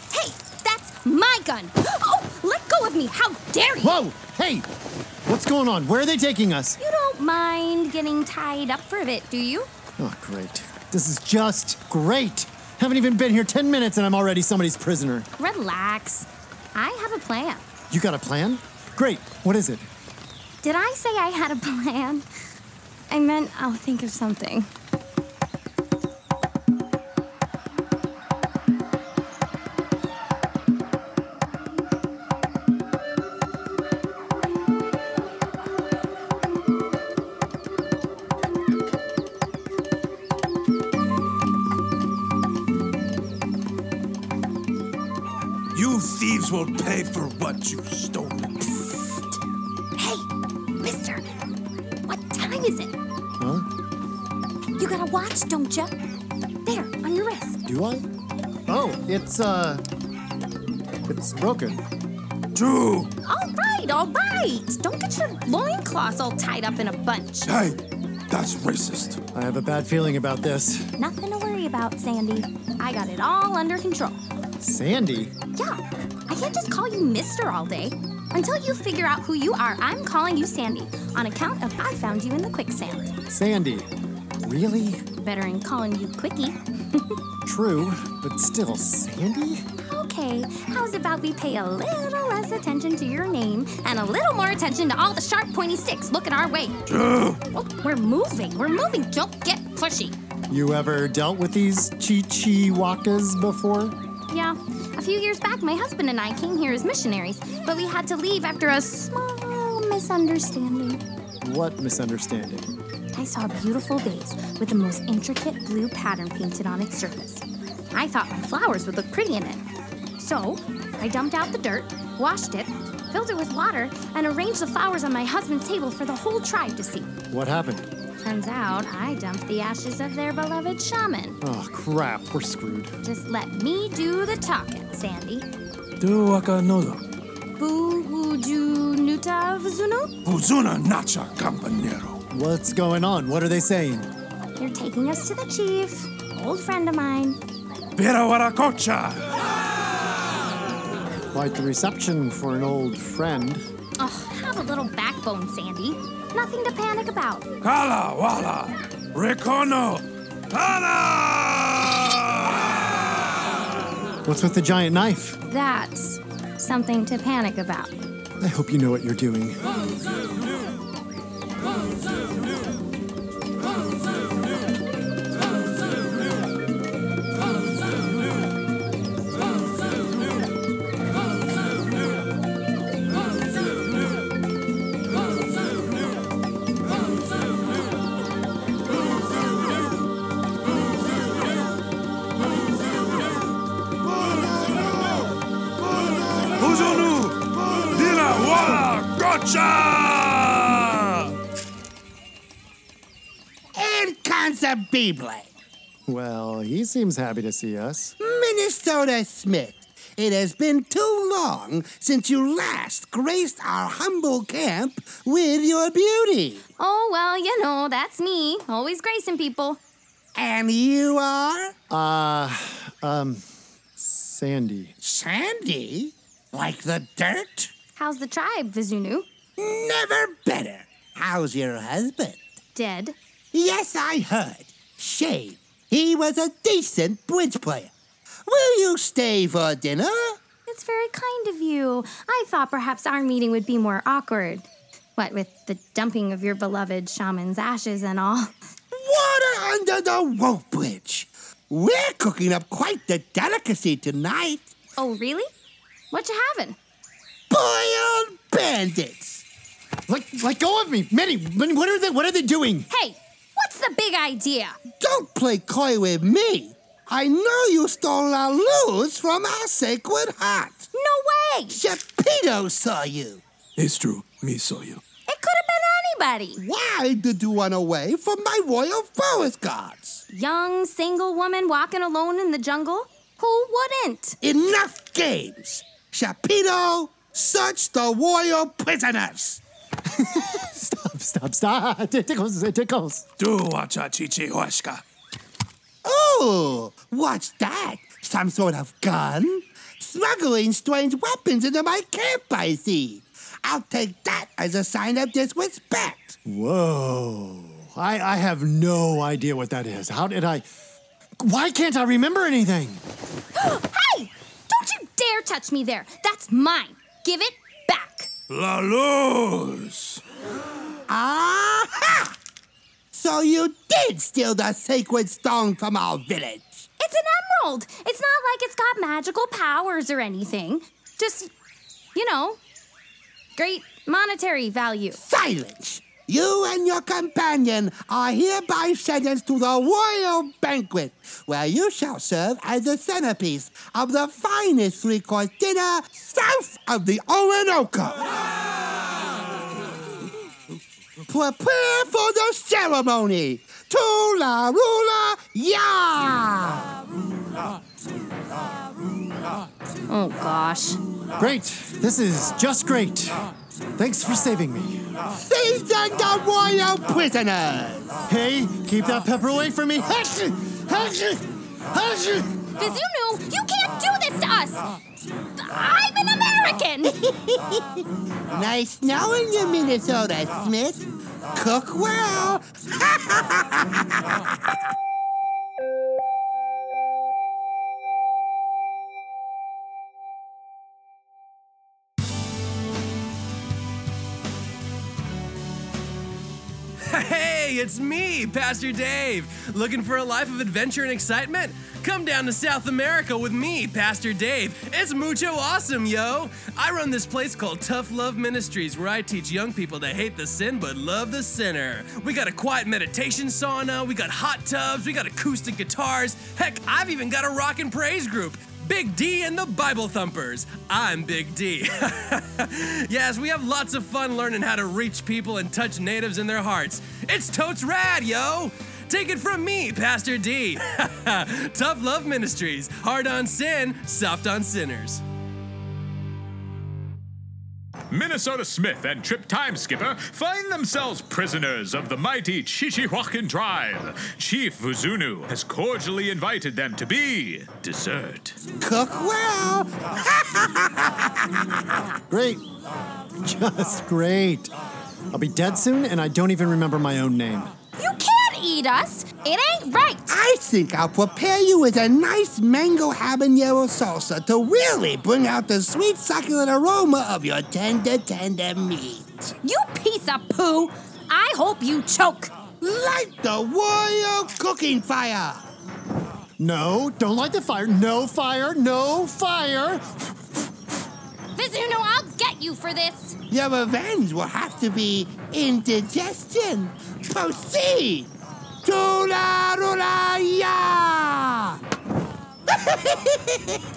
Hey, that's my gun. Oh, let go of me. How dare you? Whoa! Hey! What's going on? Where are they taking us? You don't mind getting tied up for a bit, do you? Oh, great. This is just great. Haven't even been here 10 minutes and I'm already somebody's prisoner. Relax. I have a plan. You got a plan? Great. What is it? Did I say I had a plan? I meant I'll think of something. will pay for what you've stolen. Hey, mister, what time is it? Huh? You got a watch, don't ya? There, on your wrist. Do I? Oh, it's uh, it's broken. True. All right, all right. Don't get your loincloths all tied up in a bunch. Hey, that's racist. I have a bad feeling about this. Nothing to worry about, Sandy. I got it all under control. Sandy. Yeah, I can't just call you Mister all day. Until you figure out who you are, I'm calling you Sandy on account of I found you in the quicksand. Sandy. Really? Better than calling you Quickie. True, but still, Sandy? Okay, how's about we pay a little less attention to your name and a little more attention to all the sharp, pointy sticks looking our way? True. Oh, we're moving, we're moving. Don't get pushy. You ever dealt with these chi chi wakas before? Yeah, a few years back, my husband and I came here as missionaries, but we had to leave after a small misunderstanding. What misunderstanding? I saw beautiful vase with the most intricate blue pattern painted on its surface. I thought my flowers would look pretty in it. So, I dumped out the dirt, washed it, filled it with water, and arranged the flowers on my husband's table for the whole tribe to see. What happened? Turns out I dumped the ashes of their beloved shaman. Oh, crap, we're screwed. Just let me do the talking, Sandy. Do waka nodo. Boo wuju nuta vzunu? Buzuna nacha campanero. What's going on? What are they saying? They're taking us to the chief, old friend of mine. Pirawaracocha. Quite the reception for an old friend. Oh, have a little backbone, Sandy. Nothing to panic about. Kala wala. Recono. What's with the giant knife? That's something to panic about. I hope you know what you're doing. Buzunu. Dila wala gocha. And Kansa Beyblade. Well, he seems happy to see us. Minnesota Smith. It has been too long since you last graced our humble camp with your beauty. Oh, well, you know, that's me. Always gracing people. And you are? Uh, um, Sandy. Sandy? Like the dirt? How's the tribe, Vizunu? Never better. How's your husband? Dead. Yes, I heard. Shame. He was a decent bridge player. Will you stay for dinner? It's very kind of you. I thought perhaps our meeting would be more awkward. What with the dumping of your beloved shaman's ashes and all. Water under the rope bridge. We're cooking up quite the delicacy tonight. Oh, really? What you having? Boiled bandits. Let, let go of me, Minnie. Minnie, what are they? What are they doing? Hey, what's the big idea? Don't play coy with me. I know you stole our loot from our sacred heart. No way. Geppetto saw you. It's true. Me saw you. It could have been anybody. Why did you run away from my royal forest guards? Young, single woman walking alone in the jungle? Who wouldn't? Enough games. Geppetto, search the royal prisoners. Stop, stop, stop. It tickles, it tickles. Do wacha chichi huashka. Oh, what's that? Some sort of gun? Smuggling strange weapons into my camp, I see. I'll take that as a sign of disrespect. Whoa. I, I have no idea what that is. How did I. Why can't I remember anything? hey! Don't you dare touch me there. That's mine. Give it back. La luz. Aha! So you did steal the sacred stone from our village. It's an emerald. It's not like it's got magical powers or anything. Just, you know, great monetary value. Silence! You and your companion are hereby sentenced to the royal banquet, where you shall serve as the centerpiece of the finest three course dinner south of the Orinoco. Prepare for the ceremony. Tula Rula Ya! Oh, gosh. Great. This is just great. Thanks for saving me. Seize the royal prisoners! Hey, keep that pepper away from me. Hush! Hush! Hush! Vizunu, you can't do this to us! I'm an American! Nice knowing you, Minnesota Smith. Cook well. Hey, it's me, Pastor Dave. Looking for a life of adventure and excitement? Come down to South America with me, Pastor Dave. It's mucho awesome, yo. I run this place called Tough Love Ministries where I teach young people to hate the sin but love the sinner. We got a quiet meditation sauna, we got hot tubs, we got acoustic guitars. Heck, I've even got a rock and praise group. Big D and the Bible Thumpers. I'm Big D. yes, we have lots of fun learning how to reach people and touch natives in their hearts. It's totes rad, yo! Take it from me, Pastor D. Tough Love Ministries, hard on sin, soft on sinners. Minnesota Smith and Trip Time Skipper find themselves prisoners of the mighty Chichihuacan tribe. Chief Vuzunu has cordially invited them to be dessert. Cook well. Great. Just great. I'll be dead soon, and I don't even remember my own name. you can't eat us! It ain't right! I think I'll prepare you with a nice mango habanero salsa to really bring out the sweet succulent aroma of your tender, tender meat. You piece of poo! I hope you choke! Light the royal cooking fire! No, don't light the fire. No fire. No fire. Vizuno, I'll get you for this! Your revenge will have to be indigestion. Proceed! Tula rula ya!